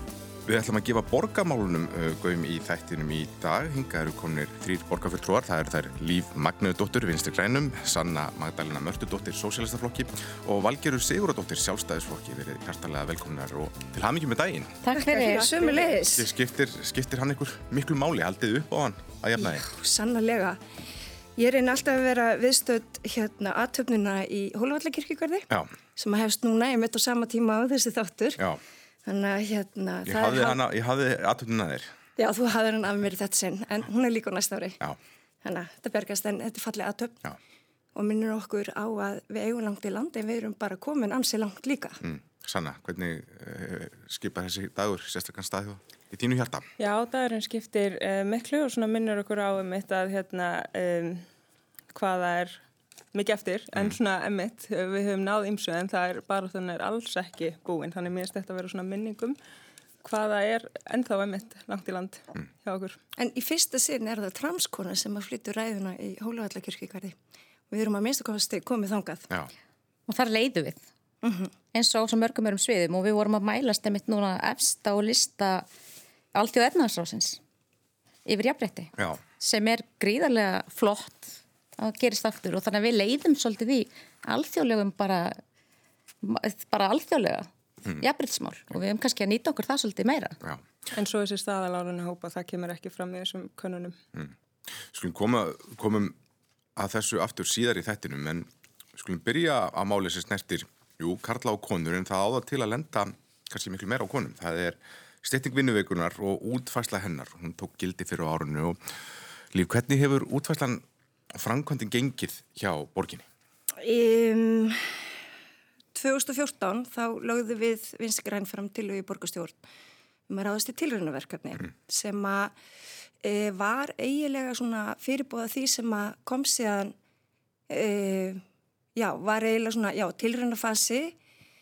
Við ætlum að gefa borgamálunum uh, gaum í þættinum í dag. Hinga eru konir þrýr borgarfulltrúar. Það eru þær Líf Magnuðdóttir, Vinstri Grænum, Sanna Magdalena Mörtudóttir, Sósialistaflokki og Valgerur Siguradóttir, Sjálfstæðisflokki. Verið hjartalega velkominar og til hamingjum með daginn. Takk fyrir, sömulegis. Skiptir, skiptir hann einhver miklu máli? Haldið upp á hann að jafna þig? Sannlega. Ég reyni alltaf að vera viðstödd hérna aðtöfnuna í Hólvallakirkjugörði sem að hefst núna, ég mitt á sama tíma á þessi þáttur. Já. Þannig að hérna... Ég hafði, hana, ég hafði aðtöndina þér. Já, þú hafði hann af mér í þetta sinn, en hún er líka næsta ári. Já. Þannig að þetta bergast, en þetta er fallið aðtönd. Já. Og minnir okkur á að við eigum langt í landi, en við erum bara komin ansi langt líka. Mm. Sanna, hvernig uh, skipa þessi dagur sérstaklega staðið í þínu hjarta? Já, dagurinn skiptir uh, miklu og svona minnir okkur á um þetta að hérna, um, hvaða er mikið eftir en mm. svona emitt, við höfum náð ymsu en það er bara þannig er alls ekki búin þannig mér þetta að vera svona minningum hvaða er ennþá emitt langt í land mm. hjá okkur. En í fyrsta sinn er það transkona sem að flyttu ræðuna í Hóluvallakirkíkarði og við erum að minnst að komið þangað. Já. Og þar leiðu við mm -hmm. eins og sem mörgum erum sviðum og við vorum að mælast emitt núna efsta og lista alltjóð efnaðsrásins yfir jafnrétti sem er gríðarlega flott að gerist aftur og þannig að við leiðum svolítið í alþjóðlegum bara bara alþjóðlega mm. jafnbryttsmál og við hefum kannski að nýta okkur það svolítið meira Já. En svo þessi staðalárunni hópa það kemur ekki fram í þessum konunum mm. Skulum koma, komum að þessu aftur síðar í þettinum en skulum byrja að máli sér snertir jú, Karla á konur en það áða til að lenda kannski miklu meira á konum það er styrting vinnuveikunar og útfæsla hennar hún tók gildi fyrir árunni og líf, hvernig hefur útfæslan framkvæmdinn gengið hjá borginni? Um, 2014 þá lögðu við vinskræn fram til og í borgastjórn um að ráðast í tilröðunverkefni mm. sem að e, var eigilega svona fyrirbóða því sem að kom síðan e, já, var eigilega svona, já, tilröðunarfasi